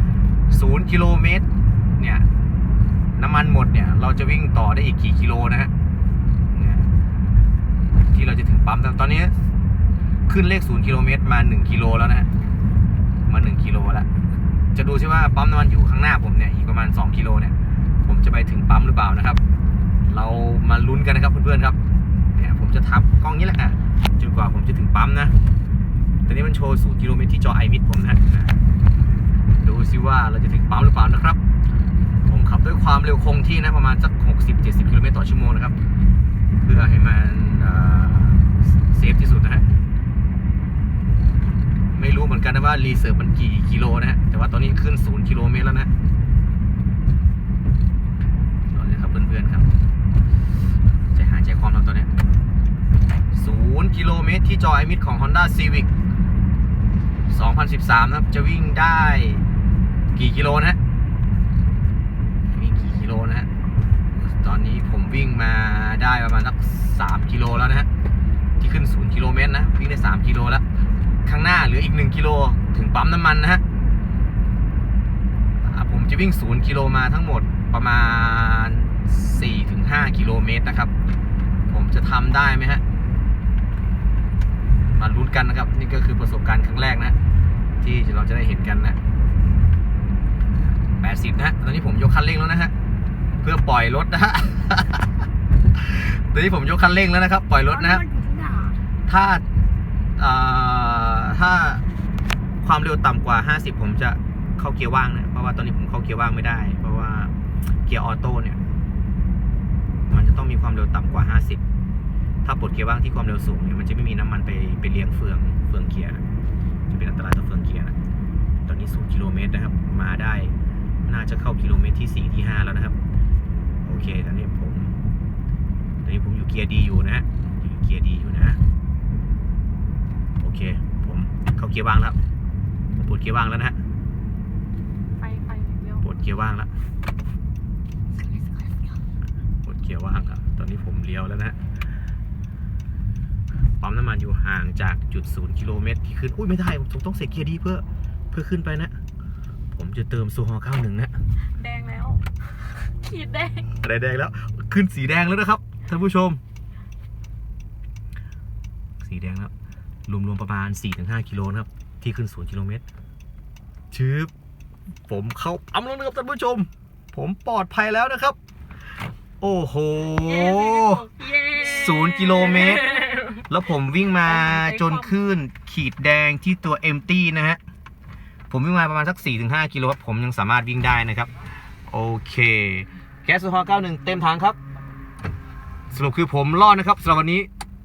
0 กิโลเมตรเนี่ยน้ำมันหมดเนี่ย เราจะวิ่งต่อได้อีกกี่กิโลนะฮะที่เราจะถึงปั๊มตอนนี้ขึ้นเลข 0 กิโลเมตรมา 1 กิโลแล้วนะฮะมา 1 กิโลแล้ว จะดูซิว่าปั๊มน้ำมันอยู่ข้างหน้าผมเนี่ยอีกประมาณ 2 กิโลเนี่ย ผมจะไปถึงปั๊มหรือเปล่านะครับ เรามาลุ้นกันนะครับเพื่อนๆครับเนี่ยผมจะทับกล้องนี้แหละจนกว่าผมจะถึงปั๊มนะ ตอนนี้มันโชว์0กิโลเมตรที่จอไอมิดผมนะ ดูซิว่าเราจะถึงปั๊มหรือเปล่านะครับ ผมขับด้วยความเร็วคงที่นะประมาณสัก 60-70 กิโลเมตรต่อชั่วโมงนะครับ เพื่อให้มันเซฟที่สุดนะฮะ ไม่รู้เหมือนกันนะว่ารีเซิร์ฟมันกี่กิโลนะฮะ แต่ว่าตอนนี้ขึ้น0กิโลเมตรแล้วนะยอเลยครับเพื่อนๆครับใจหายใจความตอนนี้ศูนย0กิโลเมตรที่จอไอมิดของ Honda Civic 2013 นะครับ จะวิ่งได้กี่กิโลนะวิ่งกี่กิโลนะฮะตอนนี้ผมวิ่งมาได้ประมาณสัก 3 กิโลแล้วนะฮะที่ขึ้น 0 กิโลเมตรนะ วิ่งได้ 3 กิโลแล้ว ข้างหน้าเหลืออีก 1 กิโลถึงปั๊มน้ำมันนะฮะผมจะวิ่ง 0 กิโลมาทั้งหมดประมาณ 4-5 กิโลเมตรนะครับ ผมจะทำได้ไหมฮะมาลุ้นกันนะครับ นี่ก็คือประสบการณ์ครั้งแรกนะ ที่เราจะได้เห็นกันนะ 80นะฮะตอนนี้ผมยกคันเร่งแล้วนะฮะ เพื่อปล่อยรถนะฮะ ตอนนี้ผมยกคันเร่งแล้วนะครับ ปล่อยรถนะฮะ ถ้าถ้าความเร็วต่ำกว่า 50 ผมจะเข้าเกียร์ว่างนะ เพราะว่าตอนนี้ผมเข้าเกียร์ว่างไม่ได้ เพราะว่าเกียร์ออโต้เนี่ย มันจะต้องมีความเร็วต่ำกว่า 50 ถ้าปลดเกียร์ว่างที่ความเร็วสูงเนี่ย มันจะไม่มีน้ำมันไปไปเลี้ยงเฟืองเฟืองเกียร์ เป็นอันตรายต่อเฟืองเกียร์นะตอนนี้ 0 กิโลเมตรนะครับ มาได้น่าจะเข้ากิโลเมตรที่ 4 ที่ 5 แล้วนะครับ โอเค ตอนนี้ผม ตอนนี้ผมอยู่เกียร์ดีอยู่นะฮะอยู่เกียร์ดีอยู่นะ โอเค ผมเข้าเกียร์ว่างแล้วผมปลดเกียร์ว่างแล้วนะฮะไปไปเดียวปลดเกียร์ว่างแล้วปลดเกียร์ว่างแล้วตอนนี้ผมเลี้ยวแล้วนะฮะ ปั๊มน้ำมันอยู่ห่างจากจุดศูนย์กิโลเมตรที่ขึ้น อุ้ยไม่ได้ผมต้องเสกเกียร์ดีเพื่อเพื่อขึ้นไปนะ ผมจะเติมซูฮอ91นะ แดงแล้ว ขีดแดงอะไรแดงแล้ว ขึ้นสีแดงแล้วนะครับท่านผู้ชม สีแดงแล้ว รวมๆประมาณ 4-5 กิโลนะครับ ที่ขึ้น0กิโลเมตรชืบผมเข้าปั๊มแล้วนะครับท่านผู้ชม ผมปลอดภัยแล้วนะครับ โอ้โหเย้ศูนย์กิโลเมตร แล้วผมวิ่งมาจนขึ้นขีดแดงที่ตัว empty นะฮะ ผมวิ่งมาประมาณสัก 4-5 กิโลครับผมยังสามารถวิ่งได้นะครับ โอเค แก๊สโซฮอล์91 เต็มถังครับ สรุปคือผมรอดนะครับสำหรับวันนี้